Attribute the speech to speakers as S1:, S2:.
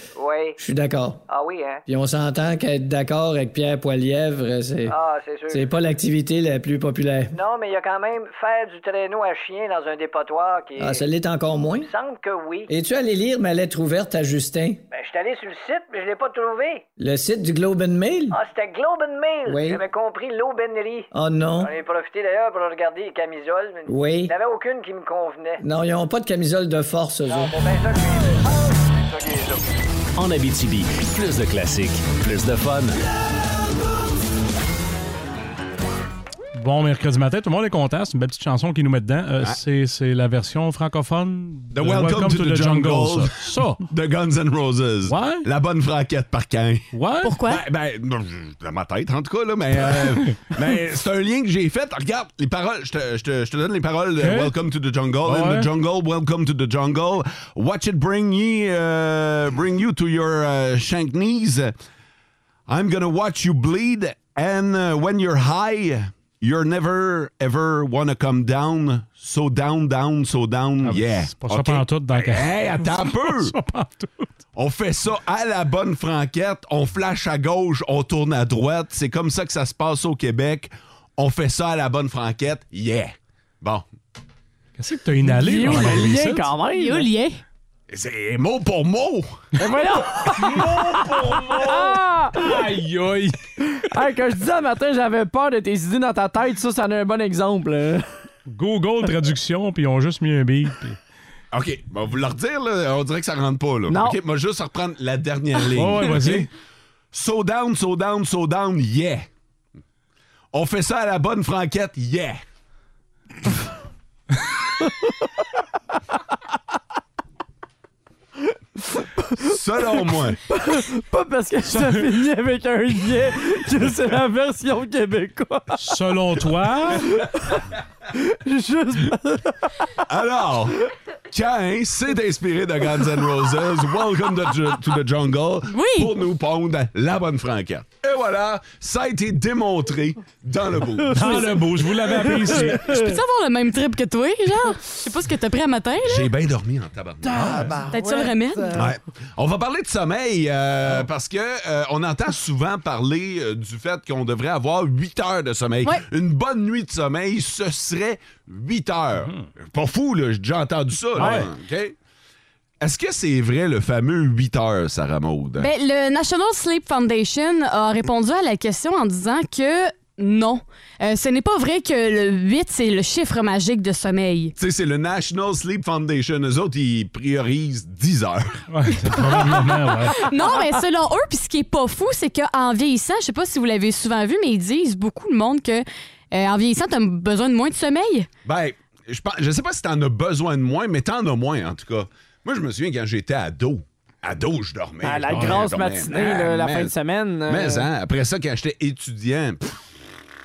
S1: Oui.
S2: je suis d'accord.
S1: Ah oui, hein?
S2: Puis on s'entend qu'être d'accord avec Pierre Poilièvre, euh, c'est
S1: Ah, c'est sûr.
S2: c'est pas l'activité la plus populaire.
S1: Non, mais il y a quand même faire du traîneau à chien dans un dépotoir qui.
S2: Ah, ça l'est encore moins.
S1: Il me semble que oui.
S2: Es-tu allé lire ma lettre ouverte à Justin?
S1: Ben, je suis allé sur le site, mais je l'ai pas trouvé.
S2: Le site du Globe and Mail?
S1: Ah, c'était Globe and Mail.
S2: Oui.
S1: J'avais compris l'aubainerie.
S2: Oh non.
S1: J'en ai profité d'ailleurs pour regarder les camisoles. mais
S2: Oui.
S1: Il n'y en avait aucune qui me convenait.
S2: Non, ils ont pas de camisole de force, eux autres.
S1: Bon, ben, ça, je- ça, je- ça.
S3: En Abitibi, plus de classiques, plus de fun.
S4: Bon mercredi matin, tout le monde est content. C'est une belle petite chanson qu'ils nous mettent dedans. Euh, c'est- C'est la version francophone
S5: The Welcome to the Jungle.
S4: Ça,
S5: The Guns N' Roses.
S4: Ouais.
S5: La bonne franquette par Cain.
S4: Ça, ouais.
S6: Pourquoi?
S5: Ben, ben, dans ma tête, en tout cas, là, mais, euh, mais c'est un lien que j'ai fait. Regarde, les paroles, je te, je te- je te donne les paroles. de
S4: Ok.
S5: Welcome to the jungle,
S4: Ouais.
S5: in the jungle, welcome to the jungle. Watch it bring ye, uh, bring you to your uh, shank knees. I'm gonna watch you bleed, and uh, when you're high, you're never ever wanna come down. So down, down, so down, yeah.
S4: C'est pas ça
S5: Ok?
S4: pantoute dans le
S5: Hey, attends un peu!
S4: Ça pantoute.
S5: On fait ça à la bonne franquette, on flash à gauche, on tourne à droite. C'est comme ça que ça se passe au Québec. On fait ça à la bonne franquette. Yeah! Bon.
S4: Qu'est-ce que t'as inhalé?
S7: Yo,
S4: dans
S7: le
S4: les
S7: lien,
S4: sites?
S7: quand même.
S6: Yo, lien.
S5: C'est mot pour mot!
S7: Mais voyons. Ah!
S4: Aïe, aïe.
S7: Hey, quand je disais le matin, j'avais peur de tes idées dans ta tête. Ça, ça en est un bon exemple. hein.
S4: Google traduction, puis ils ont juste mis un beat. puis-
S5: OK, on va vous le redire, là, on dirait que ça rentre pas. Là.
S7: Non.
S5: OK, moi, juste reprendre la dernière ligne.
S4: Ouais, ouais, vas-y.
S5: OK? So down, so down, so down, yeah! On fait ça à la bonne franquette, yeah! Selon moi.
S7: Pas parce que ça finit avec un lien que c'est la version québécoise.
S4: Selon toi,
S7: Juste
S5: Alors, Cain s'est inspiré de Guns N' Roses, Welcome to, ju- to the Jungle,
S6: Oui.
S5: pour nous pondre la bonne franquette. Et voilà, ça a été démontré dans le bout.
S4: dans le beau, je vous l'avais appris ici.
S6: Je peux-tu avoir le même trip que toi, genre? Je sais pas ce que t'as pris à matin, là.
S5: J'ai bien dormi en tabarnak.
S6: Peut-être ça le remède?
S5: Ouais. Euh. On va parler de sommeil euh, parce que euh, on entend souvent parler euh, du fait qu'on devrait avoir 8 heures de sommeil.
S6: Ouais.
S5: Une bonne nuit de sommeil, ce serait 8 heures.
S4: Mm-hmm.
S5: Pas fou, là, j'ai déjà entendu ça. là, OK? Est-ce que c'est vrai le fameux 8 heures, Sarah Maud?
S6: Ben, le National Sleep Foundation a répondu à la question en disant que non. Euh, ce n'est pas vrai que le 8, c'est le chiffre magique de sommeil.
S5: Tu sais, c'est le National Sleep Foundation. Eux autres, ils priorisent 10 heures.
S4: Ouais, c'est probablement, ouais.
S6: Non, mais selon eux, puis ce qui est pas fou, c'est qu'en vieillissant, je sais pas si vous l'avez souvent vu, mais ils disent beaucoup de monde que euh, en vieillissant, t'as besoin de moins de sommeil.
S5: Ben, je, pense- je sais pas si t'en as besoin de moins, mais t'en as moins, en tout cas. Moi, je me souviens quand j'étais ado. Ado, je dormais.
S7: Ah, la
S5: je dormais,
S7: grosse
S5: je dormais.
S7: matinée,
S5: Ah,
S7: là, la
S5: mais-
S7: fin de semaine. euh,
S5: Mais hein, après ça, quand j'étais étudiant, pff,